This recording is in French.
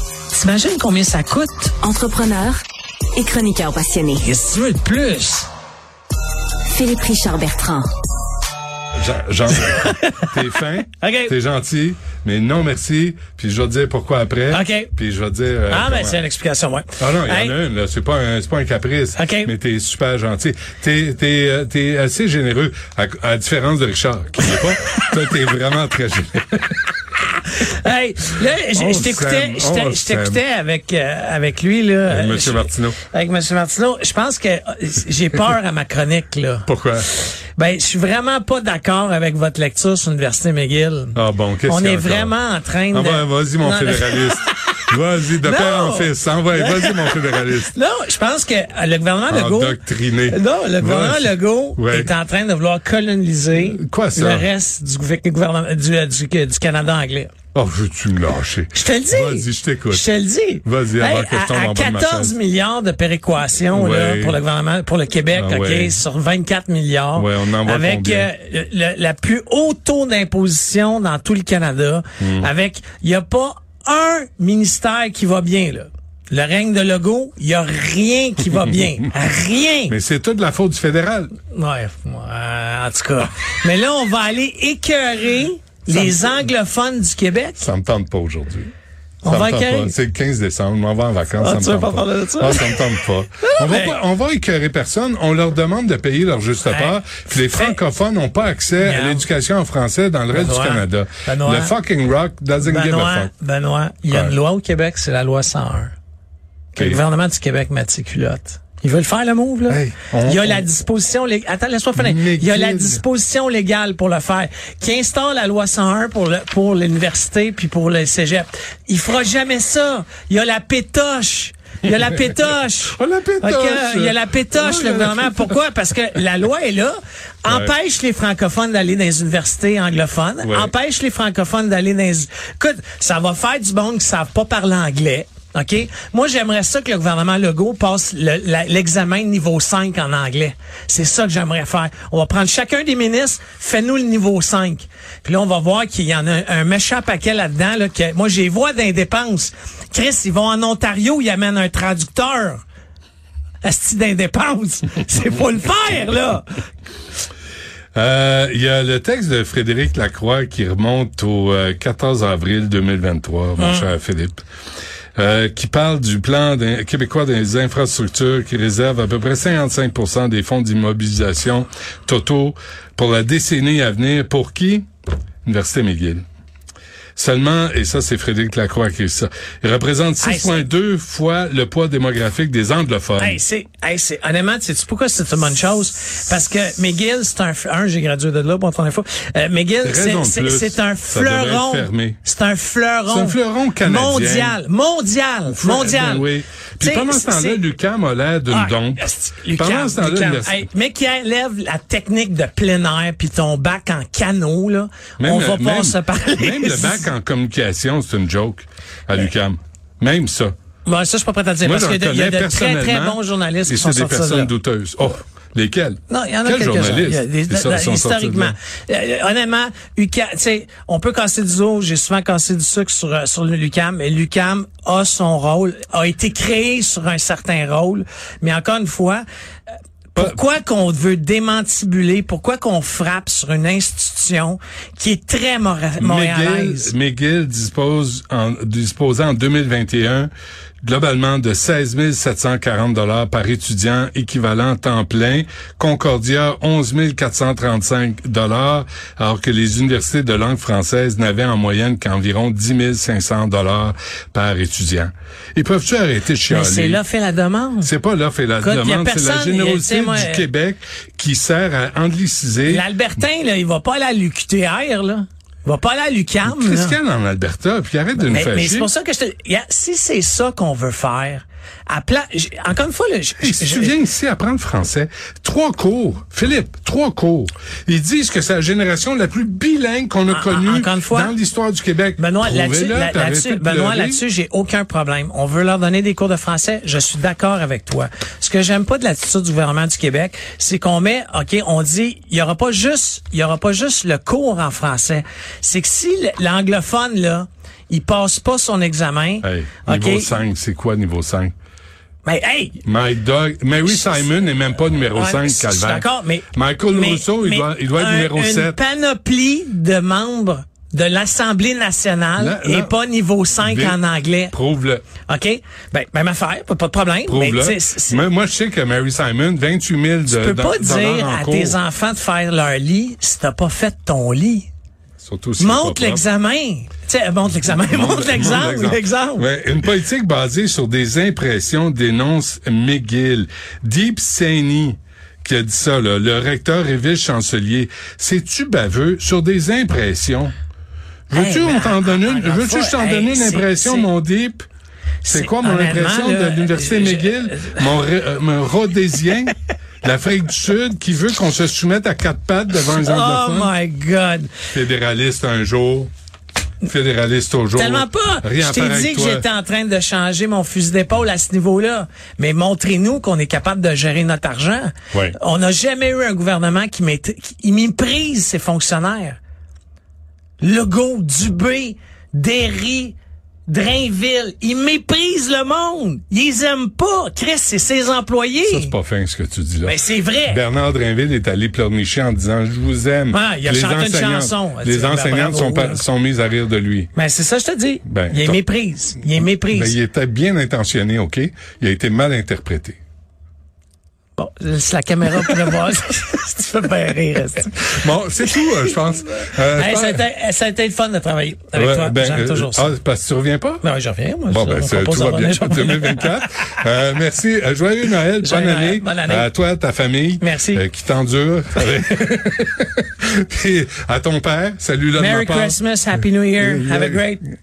T'imagines combien ça coûte? Entrepreneur et chroniqueur passionné. Qu'est-ce que tu veux de plus? Philippe Richard Bertrand. Jean, Jean- t'es fin, OK. t'es gentil, mais non merci. Puis je vais te dire pourquoi après. OK. Puis je vais te dire. euh, Ah, ben, comment- c'est une explication, ouais. Ah non, il y Hey, en a une, là. C'est pas un, c'est pas un caprice. OK. Mais t'es super gentil. T'es, t'es, euh, t'es assez généreux, à, à la différence de Richard, qui n'est pas. Toi, t'es vraiment très généreux. Hey, là, je On je t'écoutais, s'aime, je t'ai- on je t'écoutais avec, euh, avec lui, là. Avec Euh, Monsieur je- Martineau. Avec Monsieur Martineau. Je pense que euh, j'ai peur à ma chronique, là. Pourquoi? Ben, je suis vraiment pas d'accord avec votre lecture sur l'Université McGill. Ah bon, qu'est-ce On qu'il y a est encore? vraiment en train de... Ah, ben, vas-y, mon Non, non. fédéraliste. Vas-y, de Non. père en fils. Envoie, vas-y, mon fédéraliste. Non, je pense que euh, le gouvernement Legault... Endoctriné. Non, le gouvernement Vas-y. Legault Ouais. est en train de vouloir coloniser Quoi, ça? le reste du, gouver- gouvernement, du, euh, du, euh, du Canada anglais. Oh, veux-tu me lâcher? Je te le dis. Vas-y, je t'écoute. Je te le dis. Vas-y, avant que je à- tombe à, en bas de ma 14 chaise. milliards de péréquations là, Ouais. pour le gouvernement, pour le Québec, Ah ok, ouais. sur 24 milliards. Ouais, on en voit avec combien? euh, le- la plus haute taux d'imposition dans tout le Canada. Hmm. Avec, il y a pas un ministère qui va bien là. Le règne de Legault, il y a rien qui va bien, rien. Mais c'est toute la faute du fédéral. Ouais, euh, en tout cas. Mais là, on va aller écœurer les anglophones du Québec. Ça me tente pas aujourd'hui. On Ça va me tente écœurer. pas. C'est le 15 décembre, on m'en va en vacances. Ah, ça me tu veux tente pas parler de ça? Ah, ça me tente pas. on, va mais- pas- on va écœurer personne, on leur demande de payer leur juste part. Puis les Fait- francophones n'ont pas accès à Regarde. l'éducation en français dans le reste Benoît, du Canada. Benoît. le fucking rock doesn't give a Benoît, fuck. Benoît, il y a Ouais. une loi au Québec, c'est la loi 101. Que Ok. Le gouvernement du Québec met ses culottes. Ils veulent faire le move, là. Hey, on- il y a on- la disposition légale. Attends, laisse-moi finir. Mais Il y a la quel- disposition légale pour le faire, qui instaure la loi 101 pour le, pour l'université puis pour le cégep. Il fera jamais ça. Il y a la pétoche. Il y a la pétoche. Oh, la pétoche. Ok, Il y a la pétoche, Oh, il y le a la gouvernement. pétoche. Pourquoi? Parce que la loi est là. Empêche les francophones d'aller dans les universités anglophones. Ouais. Empêche empêche les francophones d'aller dans les... Écoute, ça va faire du bon qui savent pas parler anglais. OK? Moi, j'aimerais ça que le gouvernement Legault passe le- la- l'examen de niveau 5 en anglais. C'est ça que j'aimerais faire. On va prendre chacun des ministres, fais-nous le niveau 5. Puis là, on va voir qu'il y en a un, un méchant paquet là-dedans. Là, que, moi, j'ai vois dans les dépenses. Chris, ils vont en Ontario, ils amènent un traducteur. Asti d'indépendance. C'est faut le faire, là. Euh, Il y a le texte de Frédéric Lacroix qui remonte au euh, 14 avril 2023, Ah. mon cher Philippe, euh, qui parle du plan d'un- québécois des infrastructures qui réserve à peu près 55 des fonds d'immobilisation totaux pour la décennie à venir. Pour qui? Université McGill. Seulement, et ça c'est Frédéric Lacroix qui est ça, il représente Hey, 6,2 fois le poids démographique des anglophones. Hey, c'est, hey, c'est, honnêtement, tu sais pourquoi c'est une bonne chose? Parce que McGill, c'est un, f- un, j'ai gradué de là, bon, ton info. Euh, McGill, c'est, Raison de c'est, plus, c'est un ça devrait être fleuron. fermé. C'est un fleuron. C'est un fleuron canadien. Mondial. Mondial. mondial. Ben oui. Tu Puis sais, pendant ce temps-là, c'est- Lucam a l'air d'une ah, dompe. asti, Pendant Lucam, ce temps-là, Lucam. l'université- Hey, mais qui élève la technique de plein air puis ton bac en canot, là, on va le- pas même- se parler. Même le bac en communication, c'est une joke à l'UCAM. Même ça. Bon, ça, je suis pas prêt à te dire, Moi, parce j'en qu'il y a de- il y a connais de très, très personnellement, bons journalistes et qui sont c'est des sortis de personnes là. douteuses. Oh, lesquels? Non, il y en a Quels quelques-uns. Il y a journalistes? des- ben, Ils sont- sont sortis de Historiquement. là? Euh, Honnêtement, UCAM, tu sais, on peut casser du zoo, j'ai souvent cassé du sucre sur, euh, sur le Lucam, mais Lucam a son rôle, a été créé sur un certain rôle, mais encore une fois, euh, pourquoi qu'on veut démantibuler, pourquoi qu'on frappe sur une institution qui est très mora- montréalaise? McGill, McGill dispose en, disposait en 2021 globalement de 16 740 dollars par étudiant équivalent temps plein, Concordia 11 435 dollars, alors que les universités de langue française n'avaient en moyenne qu'environ 10 500 dollars par étudiant. Et peuvent-tu arrêter de Mais Ben, c'est chialer? là fait la demande. C'est pas l'offre et la Écoute, y a demande, c'est la personne, y a- tu générosité sais, moi, du euh, Québec qui sert à angliciser L'Albertin, là, il va pas aller à l'UQTR, là. Il va pas aller à l'UCAM, là. Christian en Alberta, puis arrête de nous Mais, faire mais chier. c'est pour ça que je te... Regarde, si c'est ça qu'on veut faire, À pla- j- Encore une fois, là, j- Et si j- tu viens ici apprendre le français, trois cours, Philippe, trois cours. Ils disent que c'est la génération la plus bilingue qu'on a En- en- connue encore une fois, dans l'histoire du Québec. Benoît, là-dessus, Trouvez-le, là- puis arrêtez là-dessus, de Benoît, pleurer. là-dessus, j'ai aucun problème. On veut leur donner des cours de français. Je suis d'accord avec toi. Ce que j'aime pas de l'attitude du gouvernement du Québec, c'est qu'on met, OK, on dit, il y aura pas juste, il y aura pas juste le cours en français. C'est que si l- l'anglophone, là, il passe pas son examen, Hey, OK, Niveau 5, c'est quoi niveau 5? mais hey, Mike Doug, Mary Simon n'est même pas numéro Ouais, je 5, suis Calvin. d'accord, mais... Michael mais- Rousseau, il, mais doit, il doit être un- numéro Une 7. panoplie de membres de l'Assemblée nationale Non, et non. pas niveau 5 Vite. en anglais. Prouve-le. OK? Ben, même affaire, pas, pas de problème. mais Prouve-le. tu sais, c'est- Moi, moi, je sais que Mary Simon, 28 000 de, tu peux dans- pas dollars dire en à cours. tes enfants de faire leur lit si t'as pas fait ton lit. Surtout si Montre c'est pas propre. l'examen. Tu sais, montre l'examen, montre l'exemple, l'exemple. Ouais, une politique basée sur des impressions dénonce McGill. Deep Saini qui a dit ça, là, le recteur et vice-chancelier. C'est-tu baveux sur des impressions? Veux-tu Hey, que mais je t'en donne une, encore une veux-tu que je fois, t'en hey, donner une c'est- impression, c'est- mon Deep? C'est c'est- quoi mon honnêtement, impression là, euh, de l'Université je- McGill? Mon, ré- euh, mon rhodésien, l'Afrique du Sud, qui veut qu'on se soumette à quatre pattes devant les Oh anglophones? my God. Fédéraliste un jour, fédéraliste toujours. Tellement pas. Rien à je t'ai faire dit avec que toi. j'étais en train de changer mon fusil d'épaule à ce niveau-là. Mais montrez-nous qu'on est capable de gérer notre argent. Ouais. On n'a jamais eu un gouvernement qui, mét- qui il méprise ses fonctionnaires. Legault, Dubé, Derry, Drainville, ils méprisent le monde. Ils les aiment pas. Chris, c'est ses employés. Ça, c'est pas fin ce que tu dis là. Ben, c'est vrai. Bernard Drinville est allé pleurnicher en disant Je vous aime. Ah, il a les chanté une enseignantes- chanson. Les Ben, enseignantes bravo, sont, pas- là. sont mises à rire de lui. Mais c'est ça, je te dis. Ben, il les t'as- méprise. Il les méprise. Ben, il était bien intentionné, OK? Il a été mal interprété. Bon, laisse la caméra pour le voir. tu fais bien rire. est-ce que- Bon, c'est tout, euh, je pense. Euh, Hey, je ça, a pense- été, eh, ça a été le fun de travailler avec Ouais, toi. ben, J'aime euh, toujours ça. ah, parce que tu reviens pas? non, je reviens, moi. Bon, je- ben, on ça, propose tout va d'en bien. revenir, je reviens. 2024. euh, merci. Euh, Joyeux Noël. Joyeux bonne, Noël, année bonne année. À toi, à ta famille. Merci. euh, qui t'endure. Puis à ton père. Salut-le de ma Merry part. Christmas, Happy New Year, Yeah. have a great